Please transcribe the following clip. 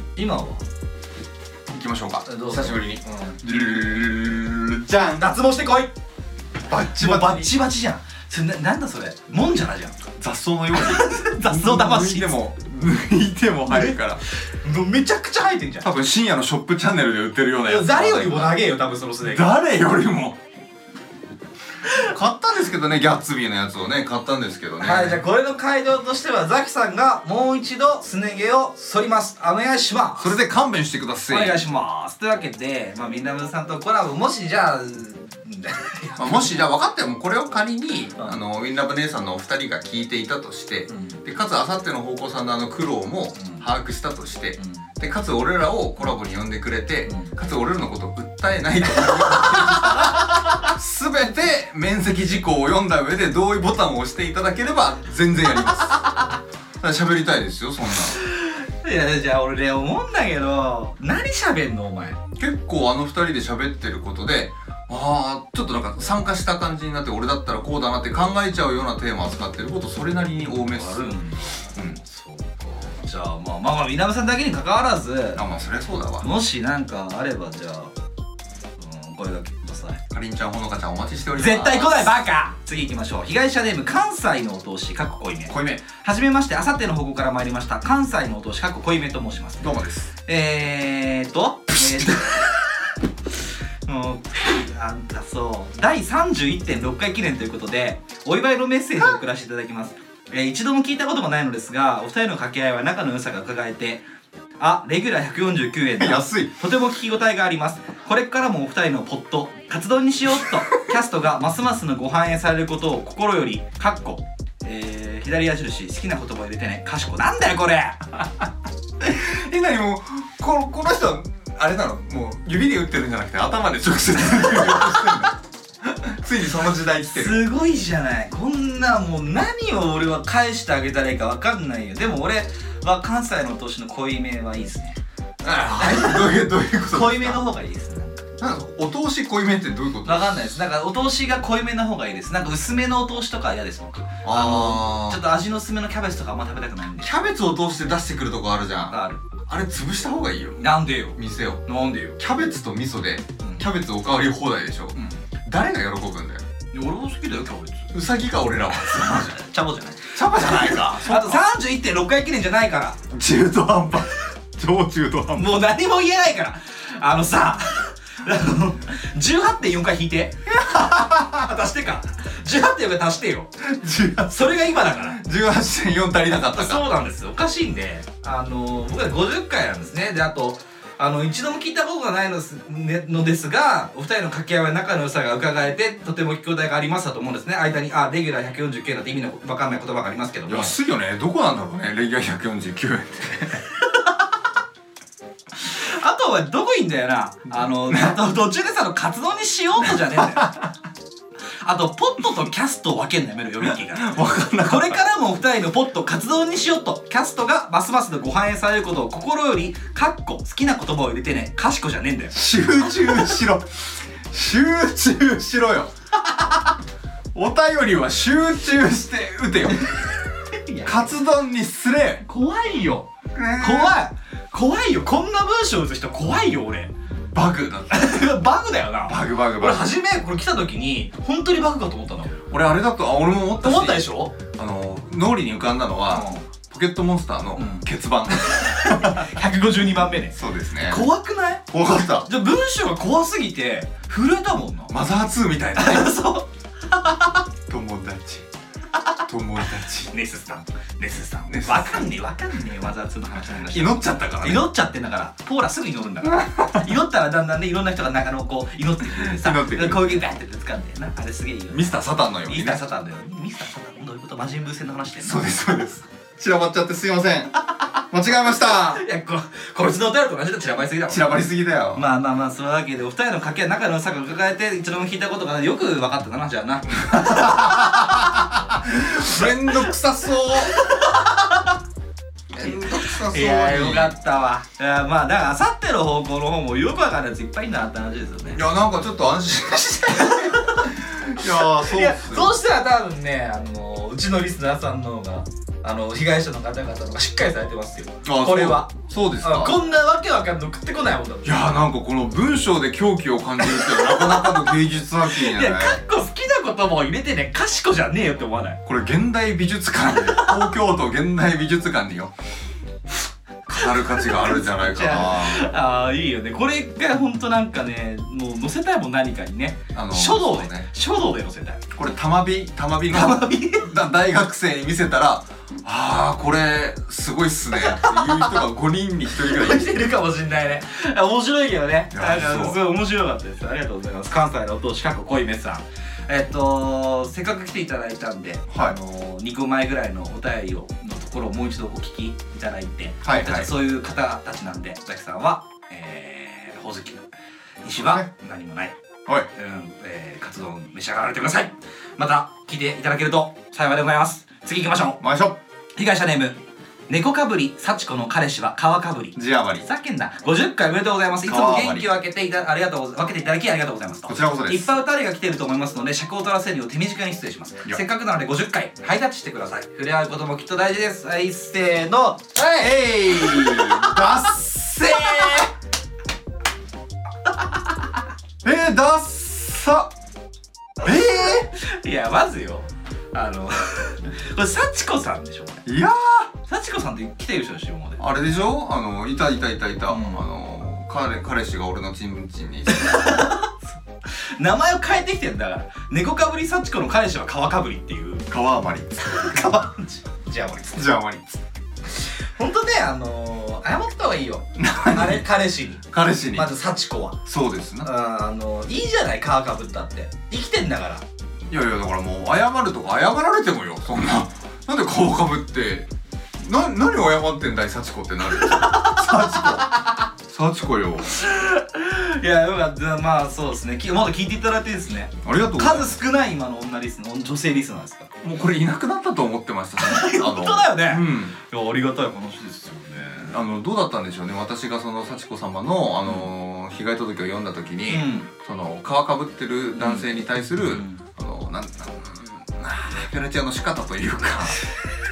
今は行きましょうかどうぞ久しぶりにうんルルルルルルルじゃん脱毛してこいバッチもうババチッにチバチじゃんそれななんだそれもんじゃないじゃん雑草のよう に雑草魂抜いても抜いても入る からもうめちゃくちゃ生えてんじゃん多分深夜のショップチャンネルで売ってるようなやつ誰よりも長えよ多分そのすねが誰よりも買ったんですけどねギャッツビーのやつをね買ったんですけどねはいじゃあこれの回答としてはザキさんがもう一度すね毛を剃りますお願いしますそれで勘弁してくだおさい願いしますというわけで、まあ、みんなむさんとコラボもしじゃあまあもしじゃあ分かってもこれを仮に、んあのウィンラブ姉さんのお二人が聞いていたとして、 うんでかつあさっての方向さんのあの苦労も把握したとして、うんでかつ俺らをコラボに呼んでくれて、うんかつ俺らのことを訴えないと全て面積事項を読んだ上で同意ボタンを押していただければ全然やりますだから喋りたいですよそんないやじゃあ俺ね思うんだけど何喋んのお前結構あの二人で喋ってることでああちょっとなんか参加した感じになって俺だったらこうだなって考えちゃうようなテーマを使ってることそれなりに多めっすうんんそうかじゃあまあまあまあみなむさんだけに関わらずあまあそりゃそうだわもしなんかあればじゃあ、うん、お声掛けくださいかりんちゃんほのかちゃんお待ちしております絶対来ないバカ次行きましょう被害者ネーム関西のお通しかっこ濃いめ濃いめはじめましてあさっての報告から参りました関西のお通しかっこ濃いめと申しますどうもですえーっとえーっ ともうあんたそう第31.6回記念ということでお祝いのメッセージを送らせていただきます、えー一度も聞いたこともないのですがお二人の掛け合いは仲の良さが伺えてあレギュラー149円だ安いとても聞き応えがありますこれからもお二人のポット活動にしようっ とキャストがますますのご反映されることを心よりかっこ、えー、左矢印好きな言葉を入れてねかしこなんだよこれえなにもうここの人あれなのもう指で打ってるんじゃなくて頭で直接打ってるの ついにその時代来てるすごいじゃないこんなもう何を俺は返してあげたらいいかわかんないよでも俺は関西の投資の濃いめはいいですねああどういうどういうことですか濃いめの方がいいですねなんかお通し濃いめってどういうことわかんないですなんかお通しが濃いめの方がいいですなんか薄めのお通しとかは嫌です僕あーのちょっと味の薄めのキャベツとかあんま食べたくないんでキャベツを通して出してくるとこあるじゃんあるあれ潰した方がいいよなんでよ店をなんでよキャベツと味噌でうんキャベツおかわり放題でしょうん誰が喜ぶんだよいや俺も好きだよキャベツウサギか俺らは チャボじゃないチャパじゃない かあと31.6回記念じゃないから中途半 端超中途半もう何も言えないからあのさ あの18.4回引いて 足してか18.4回足してよ端それが今だから18.4足りなかったかそうなんですよおかしいんであの僕ら50回なんですねであとあの一度も聞いたことがないのすねのですがお二人の掛け合いは仲の良さが伺えてとても聞き応えがありますだと思うんですね間にあレギュラー149なんて意味の分かんない言葉がありますけども安いよねどこなんだろうねレギュラー149円ってあとはどこいんだよな。あの、あと途中でさ、あの活動にしようとじゃねえんだよ。あと、ポットとキャストを分けんのやめるよ、ミッキーが。わかんないこれからもお二人のポット活動にしようと、キャストがますますのご反映されることを心より、かっこ好きな言葉を入れてね、かしこじゃねえんだよ。集中しろ集中しろよお便りは集中して打てよカツ丼にすれ怖いよ。怖怖い。怖いよ。こんな文章打つ人怖いよ、俺。 バグだったバグだよな。バグバグ俺、バグ初め、これ来た時に、本当にバグかと思ったの。俺あれだとあ俺も思ったし思ったでしょあの脳裏に浮かんだのは、ポケットモンスターのうん欠番、 152番目ね。そうですね怖くない怖かったじゃあ文章が怖すぎて震えたもんな。マザー2みたいなねそ友達友達う。ネスさん、ネスさんネスさんわかんねえ、わかんねえ、わざつの話なんだし。祈っちゃったからね祈っちゃってんだから、ポーラすぐ祈るんだから。祈ったらだんだんね、いろんな人が中のこう祈ってくれてさ、祈ってくれるこういうバーって掴んでな、あれすげえいいよ。ミスターサタンのようにミねスターサタンだよ。ミスターサタンどういうこと魔人ブー戦の話してんのそうですそうです散らばっちゃってすいません間違えました いやこ、こいつのお便りと同じだ、散らばりすぎだろ。散らばりすぎだよ、まあまあまあ、そのわけで、お二人の掛け合い仲の良さが伺えて、一度も聞いたことがないよく分かったな、じゃあな。めんどくさ そうめんどくさそういにやーよかったわいやーまあだからあさっての方向の方もよくわかるやついっぱいいんだなって話ですよねいやなんかちょっと安心していやーそういっやすそうしたら多分ねあのうちのリスナーさんの方があの被害者の方々とかしっかりされてますよあこれはそうそうですあかこんなわけわかんの食ってこないもんだもんいやーなんかこの文章で狂気を感じるってなかなかの芸術作品やいやねかっこ好きな言葉を入れてねかしこじゃねえよって思わないこれ現代美術館 に東京都現代美術館によ語る価値があるんじゃないかじなああいいよねこれがほんとなんかねもう載せたいもん何かにねあの書道そでうね書道で載せたいこれ玉火玉火の だ大学生に見せたら「あーこれすごいっすね」っていう人が5人に1人ぐらいいる来てるかもしんないねあ面白いけどねいやあのそうすごい面白かったですありがとうございます関西のお通しかっこ濃いめさんえっとせっかく来ていただいたんで、はいあの2個前ぐらいのお便りをのところをもう一度お聞きいただいて、はいはいそういう方たちなんで崎さんは、えー、ほおずき西は何もない、おいうんえー、カツ丼召し上がられてくださいまた聞いていただけると幸いでございます次行きましょまいしょう被害者ネーム猫かぶり幸子の彼氏は皮かぶり字余りざけんな50回おめでとうございますいつも元気を分けていたありがとうござ分けていただきありがとうございますとこちらこそでいっすぱいお便りが来ていると思いますので尺を取らせるよう手短に失礼しますいやせっかくなので50回ハイタッチしてください触れ合うこともきっと大事ですはいせーのはいえいだっせー えー、だっさえいやまずよあの これ幸子さんでしょこれー、いや幸子さんって来てる人でしょ今までーあれでしょあのいたいたいたいた、うあんの彼彼氏が俺のチンチンに名前を変えてきてんだから猫かぶり幸子の彼氏は皮かぶりっていう川余り かわじゃあ俺字余り本当ねあのー、謝った方がいいよあれ彼氏に彼氏に、まず幸子はそうですなあーあのいいじゃない皮かぶったって生きてんだからいやいやだからもう謝るとか謝られてもよそんな なんで顔かぶってな何 を謝ってんだい幸子ってなるよ幸子幸子よいやよかったまあそうですねきまだ聞いていただいてですねありがとうございます数少ない今の女リスナー女性リスナーですかもうこれいなくなったと思ってました 本当だよねあのうんいやありがたい話ですよねあのどうだったんでしょうね私がその幸子様の、あの被害届を読んだ時に、その皮かぶってる男性に対する、うんあのなんなんペナルティアの仕方という か